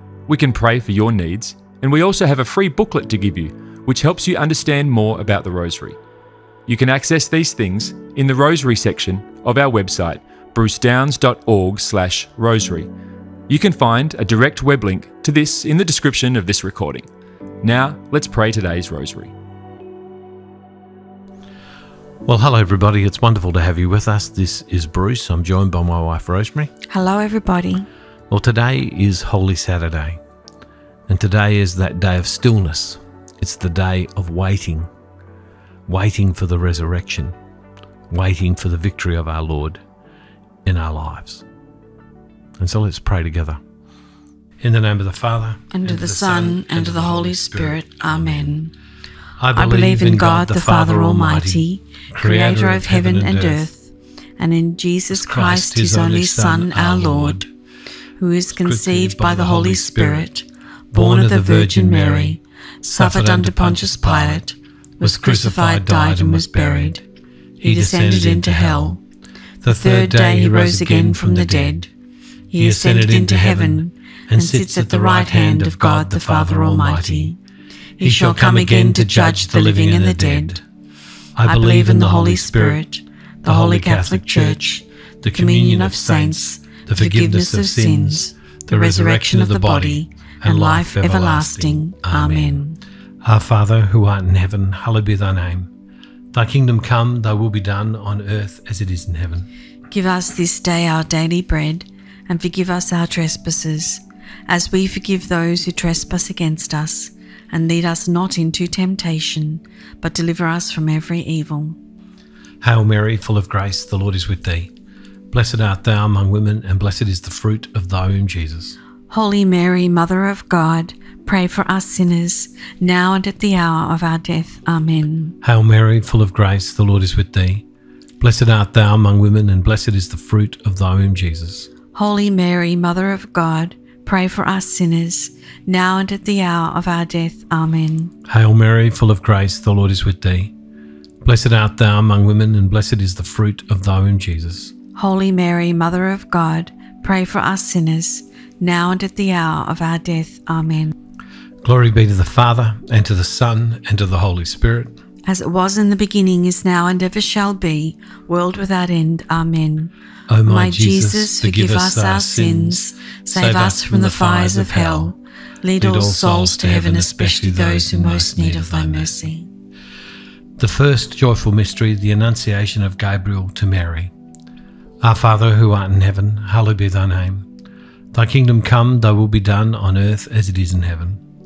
We can pray for your needs, and we also have a free booklet to give you, which helps you understand more about the rosary. You can access these things in the rosary section of our website, brucedownes.org/rosary. You can find a direct web link to this in the description of this recording. Now, let's pray today's rosary. Well, hello, everybody. It's wonderful to have you with us. This is Bruce. I'm joined by my wife, Rosemary. Hello, everybody. Well, today is Holy Saturday, and today is that day of stillness. It's the day of waiting, waiting for the resurrection, waiting for the victory of our Lord in our lives. And so let's pray together. In the name of the Father, And of the Son, and of the Holy Spirit. Amen. I I believe in God, the Father Almighty, creator of heaven and earth, and in Jesus Christ, his only Son, our Lord, who is conceived by the Holy Spirit, born of the Virgin Mary, suffered under Pontius Pilate, was crucified, died, and was buried. He descended into hell. The Third day he rose again from the dead. He ascended into heaven and sits at the right hand of God the Father Almighty. He shall come again to judge the living and the dead. I believe in the Holy Spirit, the Holy Catholic Church, the communion of saints, the forgiveness of sins, the resurrection of the body, and life everlasting. Amen. Our Father, who art in heaven, hallowed be thy name. Thy kingdom come, thy will be done on earth as it is in heaven. Give us this day our daily bread, and forgive us our trespasses, as we forgive those who trespass against us. And lead us not into temptation, but deliver us from every evil. Hail Mary, full of grace, the Lord is with thee. Blessed art thou among women, and blessed is the fruit of thy womb, Jesus. Holy Mary, Mother of God, pray for us sinners, now and at the hour of our death. Amen. Hail Mary, full of grace, the Lord is with thee. Blessed art thou among women, and blessed is the fruit of thy womb, Jesus. Holy Mary, Mother of God, pray for us sinners, now and at the hour of our death. Amen. Hail Mary, full of grace, the Lord is with thee. Blessed art thou among women, and blessed is the fruit of thy womb, Jesus. Holy Mary, Mother of God, pray for us sinners, now and at the hour of our death. Amen. Glory be to the Father, and to the Son, and to the Holy Spirit. As it was in the beginning, is now, and ever shall be, world without end. Amen. O My Jesus, forgive us our sins, save us from the fires of hell. Lead all souls to heaven, especially those who most need of thy mercy. The first joyful mystery, the Annunciation of Gabriel to Mary. Our Father, who art in heaven, hallowed be thy name. Thy kingdom come, thy will be done on earth as it is in heaven.